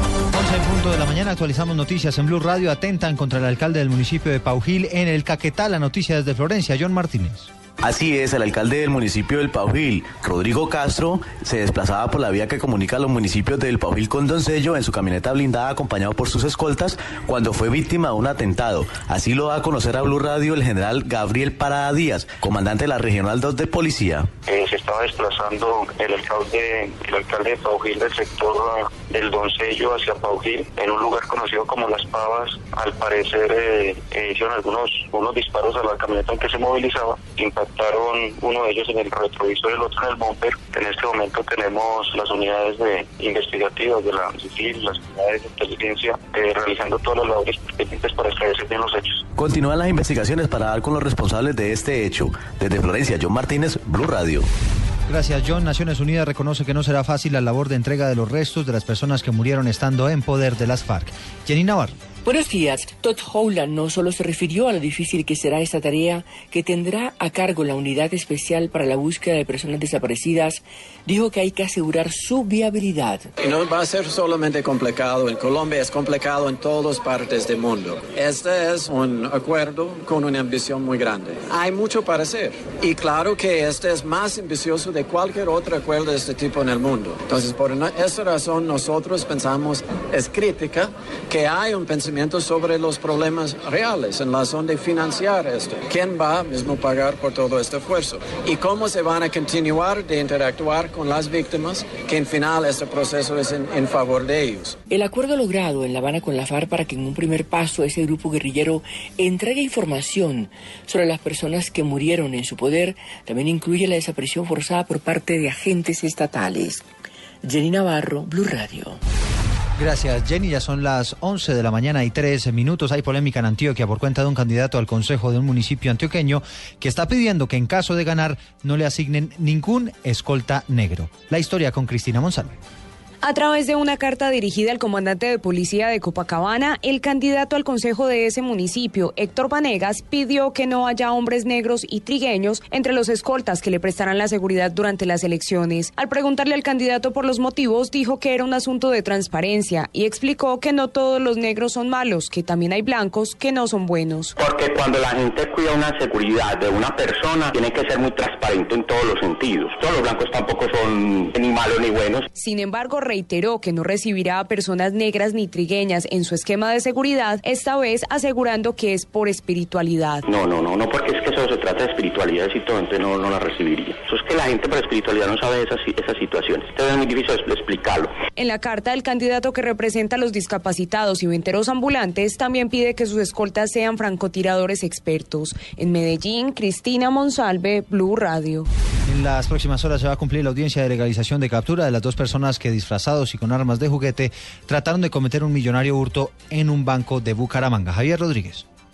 11 en punto de la mañana actualizamos noticias en Blue Radio. Atentan contra el alcalde del municipio de Paujil en el Caquetá. La noticia desde Florencia, John Martínez. Así es, el alcalde del municipio del Paujil, Rodrigo Castro, se desplazaba por la vía que comunica los municipios del Paujil con Doncello en su camioneta blindada acompañado por sus escoltas cuando fue víctima de un atentado. Así lo da a conocer a Blue Radio el general Gabriel Parada Díaz, comandante de la Regional 2 de Policía. Eh, se estaba desplazando el alcalde, el alcalde de Paujil del sector del Doncello hacia Paujil en un lugar conocido como Las Pavas. Al parecer eh, eh, hicieron algunos unos disparos a la camioneta en que se movilizaba, impactaron uno de ellos en el retrovisor y el otro en el bumper. En este momento tenemos las unidades de investigativas de la CICIL, las unidades de inteligencia, eh, realizando todas las labores pertinentes para esclarecer bien los hechos. Continúan las investigaciones para dar con los responsables de este hecho. Desde Florencia, John Martínez, Blue Radio. Gracias, John. Naciones Unidas reconoce que no será fácil la labor de entrega de los restos de las personas que murieron estando en poder de las FARC. Jenny Navarro. Buenos días. Todd Howland no solo se refirió a lo difícil que será esta tarea que tendrá a cargo la Unidad Especial para la Búsqueda de Personas Desaparecidas, dijo que hay que asegurar su viabilidad. Y no va a ser solamente complicado en Colombia, es complicado en todas partes del mundo. Este es un acuerdo con una ambición muy grande. Hay mucho para hacer. Y claro que este es más ambicioso de cualquier otro acuerdo de este tipo en el mundo. Entonces, por esa razón, nosotros pensamos, es crítica, que hay un pensamiento sobre los problemas reales en la razón de financiar esto. ¿Quién va mismo pagar por todo este esfuerzo? ¿Y cómo se van a continuar de interactuar con las víctimas que en final este proceso es en, en favor de ellos? El acuerdo logrado en La Habana con la FARC para que en un primer paso ese grupo guerrillero entregue información sobre las personas que murieron en su poder también incluye la desaparición forzada por parte de agentes estatales. Jenny Navarro, Blue Radio. Gracias, Jenny. Ya son las 11 de la mañana y 13 minutos. Hay polémica en Antioquia por cuenta de un candidato al consejo de un municipio antioqueño que está pidiendo que en caso de ganar no le asignen ningún escolta negro. La historia con Cristina Monsalve. A través de una carta dirigida al comandante de policía de Copacabana, el candidato al consejo de ese municipio, Héctor Vanegas, pidió que no haya hombres negros y trigueños entre los escoltas que le prestarán la seguridad durante las elecciones. Al preguntarle al candidato por los motivos, dijo que era un asunto de transparencia y explicó que no todos los negros son malos, que también hay blancos que no son buenos. Porque cuando la gente cuida una seguridad de una persona, tiene que ser muy transparente en todos los sentidos. Todos los blancos tampoco son ni malos ni buenos. Sin embargo, reiteró que no recibirá a personas negras ni trigueñas en su esquema de seguridad, esta vez asegurando que es por espiritualidad. No, no, no, no, porque es que eso se trata de espiritualidad y todo, entonces no, no la recibiría. Eso es que la gente por espiritualidad no sabe esas, esas situaciones. Entonces es muy difícil explicarlo. En la carta, el candidato que representa a los discapacitados y venteros ambulantes también pide que sus escoltas sean francotiradores expertos. En Medellín, Cristina Monsalve, Blue Radio. En las próximas horas se va a cumplir la audiencia de legalización de captura de las dos personas que y con armas de juguete trataron de cometer un millonario hurto en un banco de Bucaramanga. Javier Rodríguez.